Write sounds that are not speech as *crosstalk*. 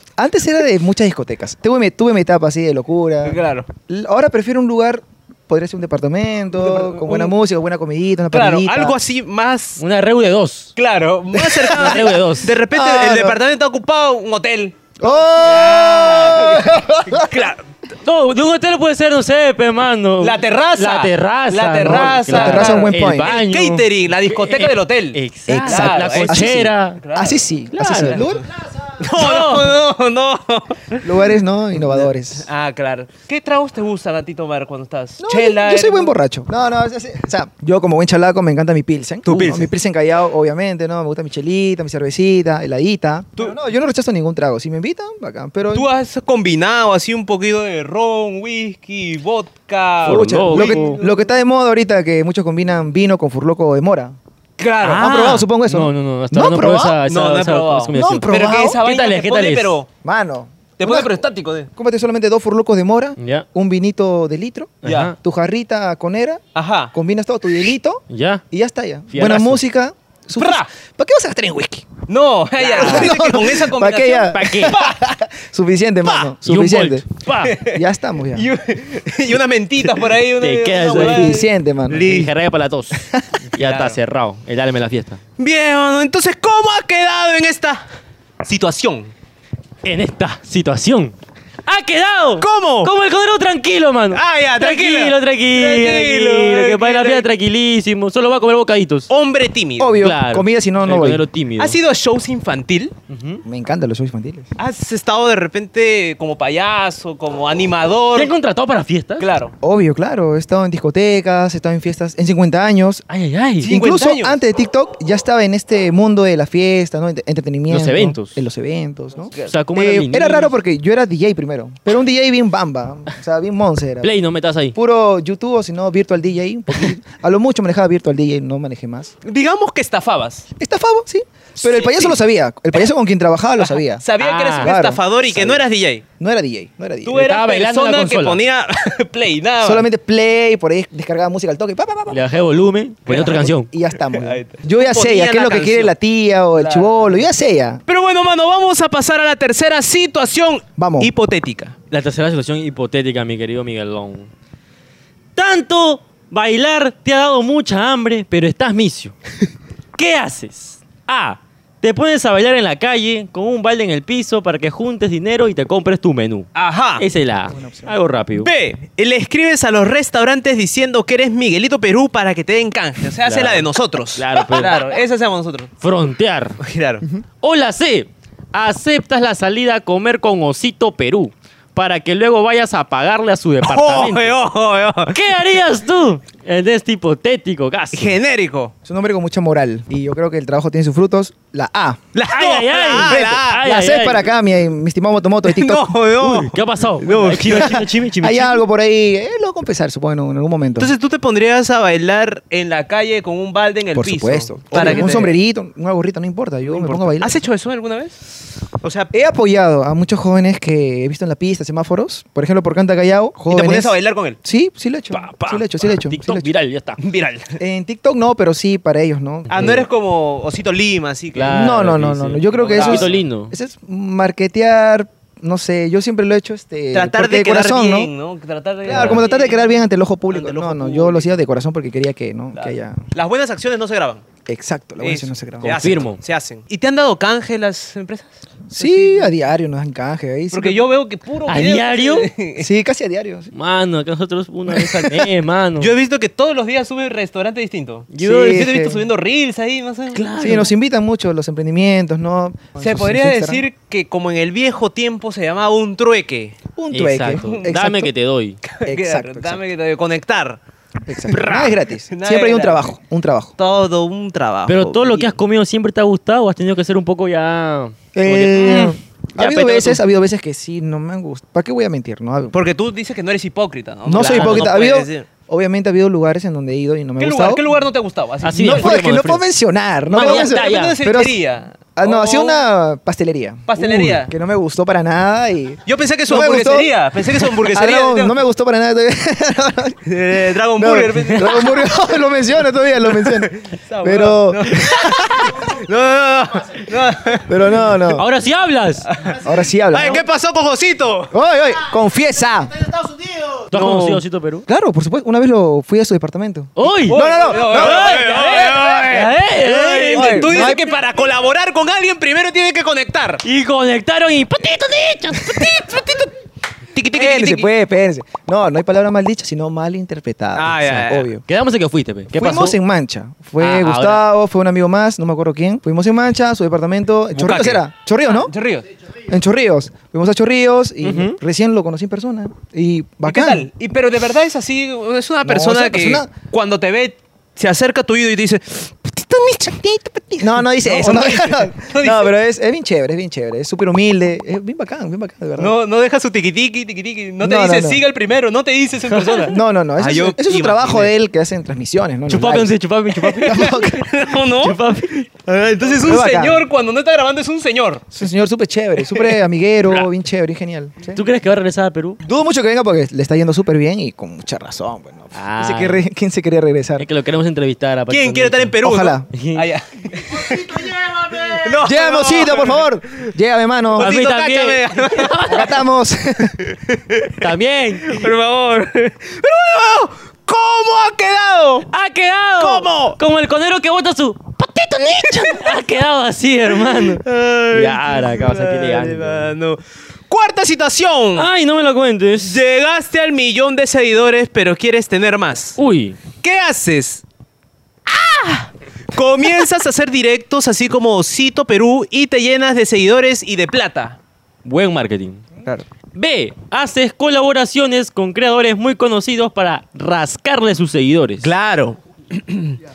Antes era de muchas discotecas. Tuve, mi- tuve mi etapa así de locura. Claro. L- Ahora prefiero un lugar, podría ser un departamento, con buena un- música, buena comidita, una Claro, parrillita. algo así más. Una reu de dos. Claro, más *laughs* cercano. Una reu de dos. De repente Ah, el no. departamento está ocupado, un *laughs* hotel. ¡Oh! Claro. No, de un hotel puede ser, no sé, pe, mano. La terraza. La terraza. La ¿no? terraza. La terraza es un buen El point. baño. El catering, la discoteca Eh, del hotel. Exacto. Exacto. La Ah, Así sí. cochera. Claro. Así sí, así sí. Claro. Lugar- No, no, no, no. Lugares no innovadores. Ah, claro. ¿Qué tragos te gustan a ti tomar cuando estás? No, Chela. yo, yo soy eres- buen borracho. No, no, es así. o sea, yo como buen chalaco me encanta mi pilsen. Tu ¿no? pilsen. Mi pilsen callado, obviamente, ¿no? Me gusta mi chelita, mi cervecita, heladita. Tú- Pero no, yo no rechazo ningún trago. Si me invitan, bacán. Pero Tú has combinado así un poquito de ron, whisky, vodka. Pucha, Furloco. lo, que, lo que está de moda ahorita, que muchos combinan vino con furloco de mora. Claro. Ah. ¿Han probado, supongo, eso? No, no, no. Hasta ¿No ahora han no probé probado? esa, esa, No, no he esa- probado. esa combinación. No han probado. Pero que esa ¿Qué vaina tal te es? ¿Qué pone, tal es? pero Mano. te pone una- pero estático. ¿eh? Cómprate solamente dos furlocos de mora, Ya. un vinito de litro, Ya. Ajá. tu jarrita conera, Ajá. combinas todo, tu hielito Ya. y ya está ya. Fierazo. Buena música. su- ¡Pra! ¿Para qué vas a gastar en whisky? No, *laughs* ya, No, dice que *laughs* no. con esa ¿Para qué combinación. ya? ¿Para *laughs* qué? Suficiente, mano. Y un Suficiente. Bolt. Pa. *laughs* Ya estamos ya. Y, un- *laughs* y unas mentitas por ahí. una- Te quedas una ahí. huevada. Suficiente, mano. Li- Y jerga para la *laughs* tos. Ya Claro. está cerrado. El alma de la fiesta. Bien, mano, entonces, ¿cómo ha quedado en esta situación? en esta situación. ¡Ha quedado! ¿Cómo? Como el cordero tranquilo, mano. Oh. Ah, ya, tranquilo. Tranquilo, tranquilo. Tranquilo, tranquilo, que para ir a la tranquilo. fiesta tranquilísimo. Solo va a comer bocaditos. Hombre tímido. Obvio, comida si no, el no voy. cordero tímido. ¿Has sido a shows infantil? Ujú. Me encantan los shows infantiles. ¿Has estado de repente como payaso, como animador? ¿Te han contratado para fiestas? Claro. Obvio, claro. He estado en discotecas, he estado en fiestas en 50 años. Ay, ay, ay. Sí. 50 Incluso años. antes de TikTok ya estaba en este mundo de la fiesta, ¿no? Ent- entretenimiento. Los eventos. En los eventos, ¿no? O sea, ¿cómo eran Eh, mis era niños? raro porque yo era DJ primero. Pero un DJ bien bamba. O sea, bien monce era. Play, no metas ahí. Puro YouTube o si no, Virtual DJ. un poquito. A lo mucho manejaba Virtual DJ, no manejé más. Digamos que estafabas. Estafaba, sí. Pero el Sí, payaso sí. lo sabía. El payaso con quien trabajaba lo sabía. Sabía que eres un Ah, claro. estafador y que no eras DJ. No era DJ, no era DJ. Tú eras estaba bailando en la persona que consola. ponía *laughs* play, nada. más. Solamente play, por ahí descargaba música al toque. pa, pa, pa, pa. Le bajé volumen, ponía otra canción. Y ya estamos. Ahí está. Yo ya sé Ponía ya qué la es lo que quiere canción. la tía o el Claro. chivolo. Yo ya sé ya. Pero bueno, mano, vamos a pasar a la tercera situación Vamos. hipotética. La tercera situación hipotética, mi querido Miguelón. Tanto bailar te ha dado mucha hambre, pero *laughs* estás misio. ¿Qué haces? A. Te pones a bailar en la calle con un balde en el piso para que juntes dinero y te compres tu menú. Ajá. Esa es la A. Algo rápido. B. Le escribes a los restaurantes diciendo que eres Miguelito Perú para que te den canje. O sea, hace Claro. la de nosotros. Claro, pues. pero- Claro, esa hacemos nosotros. Frontear. Claro. O la C. Aceptas la salida a comer con Osito Perú para que luego vayas a pagarle a su departamento. Ojo, ojo, ojo. ¿Qué harías tú en este hipotético caso? Genérico. Es un hombre con mucha moral. Y yo creo que el trabajo tiene sus frutos. La A. La, Ay, no, ay, la ay. A, Ah, la A. Ay, la ay, C es ay. para acá, mi, mi estimado *laughs* Motomoto de TikTok. No, no. ¿Qué ha pasado? No. Chime, chime, chime, chime, Hay chime. algo por ahí. Eh, lo voy a confesar, supongo, en algún momento. Entonces tú te pondrías a bailar en la calle con un balde en el por piso. supuesto. Para Obvio, que un te- sombrerito, una gorrita, no importa. Yo no me importa. pongo a bailar. ¿Has hecho eso alguna vez? O sea, He apoyado a muchos jóvenes que he visto en la pista, semáforos. Por ejemplo, por Canta Callao. y Jóvenes, te pones a bailar con él. Sí, sí lo he hecho. Pa, pa, sí lo he hecho, pa. sí lo he hecho. sí TikTok lo he hecho. viral, ya está. Viral. En TikTok no, pero sí para ellos, ¿no? Ah, no Eh, eres Ah, como Osito Lima, así que. Claro. No, no, no, sí, no, sí. no. Yo creo que eso Bravo. es, Poquito lindo. eso es marketear, no sé, yo siempre lo he hecho este Tratar porque de quedar corazón, bien, ¿no? ¿no? Tratar de Claro, como tratar de quedar bien ante el ojo público. Ante el ojo no, no, público. yo lo hacía de corazón porque quería que, ¿no? Claro. Que haya Las buenas acciones no se graban. Exacto, la Eso. buena no se grabó. Se hacen, Confirmo. Se hacen. ¿Y te han dado canje las empresas? Sí, a diario nos dan canje ahí. Porque siempre- yo veo que puro. ¿A video- diario? *laughs* *laughs* Sí, casi a diario. sí. Mano, acá nosotros una vez al mes, mano. Yo he visto que todos los días sube un restaurante distinto. Sí, Yo yo te he es visto que- subiendo reels ahí, no sé. Sí, nos invitan mucho los emprendimientos, ¿no? Se Sus- podría sus Instagram. decir que como en el viejo tiempo se llamaba un trueque. un trueque. Exacto. Dame que te doy. *laughs* Exacto, Dame que te- conectar. exacto. Nada es gratis. *laughs* Nada Siempre hay es gratis. un trabajo, un trabajo. Todo un trabajo. Pero todo lo que has comido. comido siempre te ha gustado o has tenido que ser un poco ya. Eh, como que, mm, ha ya, habido pétalo veces, tú. ha habido veces que sí, no me han gustado. ¿Para qué voy a mentir? No, no Porque tú dices que no eres hipócrita, ¿no? soy claro, hipócrita. no ha habido- puedes decir. obviamente ha habido lugares en donde he ido y no me ha ¿Qué gustado. lugar, ¿Qué lugar no te gustaba? Así, Así de No, frente. pues, es que de no frente. puedo mencionar. No Mano, puedo ya está, mencionar. ya. Una Pero- cevichería. Ah, no, O- hacía una pastelería. Oh. Pastelería. Uy, que no me gustó para nada y... Yo pensé que su No me gustó. hamburguesería. Pensé que su hamburguesería. *laughs* Ah, no, no me gustó para nada. todavía. Eh, Dragon No, Burger. pensé- Dragon Burger, lo menciono todavía, lo menciono. Esa Pero, huevada, No, *laughs* no, no. no. pero no, no. Ahora sí hablas. Ahora sí habla. Ay, ¿no? ¿qué pasó con Josito? Oye, oye, confiesa. ¿Tú has No. conocido a Osito Perú? Claro, por supuesto. Una vez lo fui a su departamento. ¡Uy! ¡Eh, No, no, no, no, Eh, ¡Ey, ey, ey! Tú no dices hay- que para colaborar con alguien primero tiene que conectar. Y conectaron y. ¡Patito, dicho! ¡Patito, patito! Tiqui, tiqui, tiqui, Espérense, tiqui. pues, espérense. No, no hay palabra mal dicha, sino mal interpretada. Ah, ya, ya, ya. obvio. Quedamos en que fuiste, pe. ¿Qué Fuimos pasó? en mancha. Fue Ah, Gustavo, fue un amigo más, no me acuerdo quién. Fuimos en mancha a su departamento. en Chorrillos era. Chorrillos, ¿no? Ah, Chorrillos. En Chorrillos. Fuimos a Chorrillos y recién lo conocí en persona. Y bacán. ¿Qué tal? Y pero de verdad es así, es una No, persona esa que persona- cuando te ve se acerca a tu oído y te dice, "Patito, mi chatito, patito". No, no dice No, eso. no *laughs* No, dice, *laughs* no dice. No, pero es, es bien chévere, es bien chévere. Es súper humilde. Es bien bacán, bien bacán, de verdad. No, no deja su tiquitiqui, tiquitiqui. No te No, no, dice, no. sigue el primero, no te *laughs* dices en persona. No, no, no. Eso, Ah, es, yo eso es un imaginé. trabajo de él que hace en transmisiones, ¿no? En los Chupapi, lives. once, chupapi, chupapi. *laughs* Tampoco. no, *laughs* no. Chupapi. Ah, Entonces un Es bacán. señor cuando no está grabando es un señor. Es un señor súper chévere, súper *laughs* amiguero, bien chévere, bien genial. ¿sí? ¿Tú crees que va a regresar a Perú? Dudo mucho que venga porque le está yendo súper bien y con mucha razón. Bueno, Ah. ¿quién, se quiere- quién se quería regresar? *laughs* Es que lo queremos entrevistar a ¿Quién quiere estar en Perú? Pues Ojalá. ¿no? Ah, ya. *laughs* No, Llévame, no. Osito, por favor. Llévame, mano. A mí Osito, también. cáchame. Acá *laughs* estamos. También. *laughs* Por favor. Pero bueno, ¿cómo ha quedado? ¡Ha quedado! ¿Cómo? Como el conero que bota su. ¡Patito, nicho! *laughs* ha quedado así, hermano. Ay, Ya, ahora, causa, qué elegante. mano. Cuarta situación. Ay, no me lo cuentes. Llegaste al millón de seguidores, pero quieres tener más. Uy. ¿Qué haces? ¡Ah! Comienzas a hacer directos así como Osito Perú y te llenas de seguidores y de plata. Buen marketing. Claro. B. Haces colaboraciones con creadores muy conocidos para rascarle sus seguidores. Claro.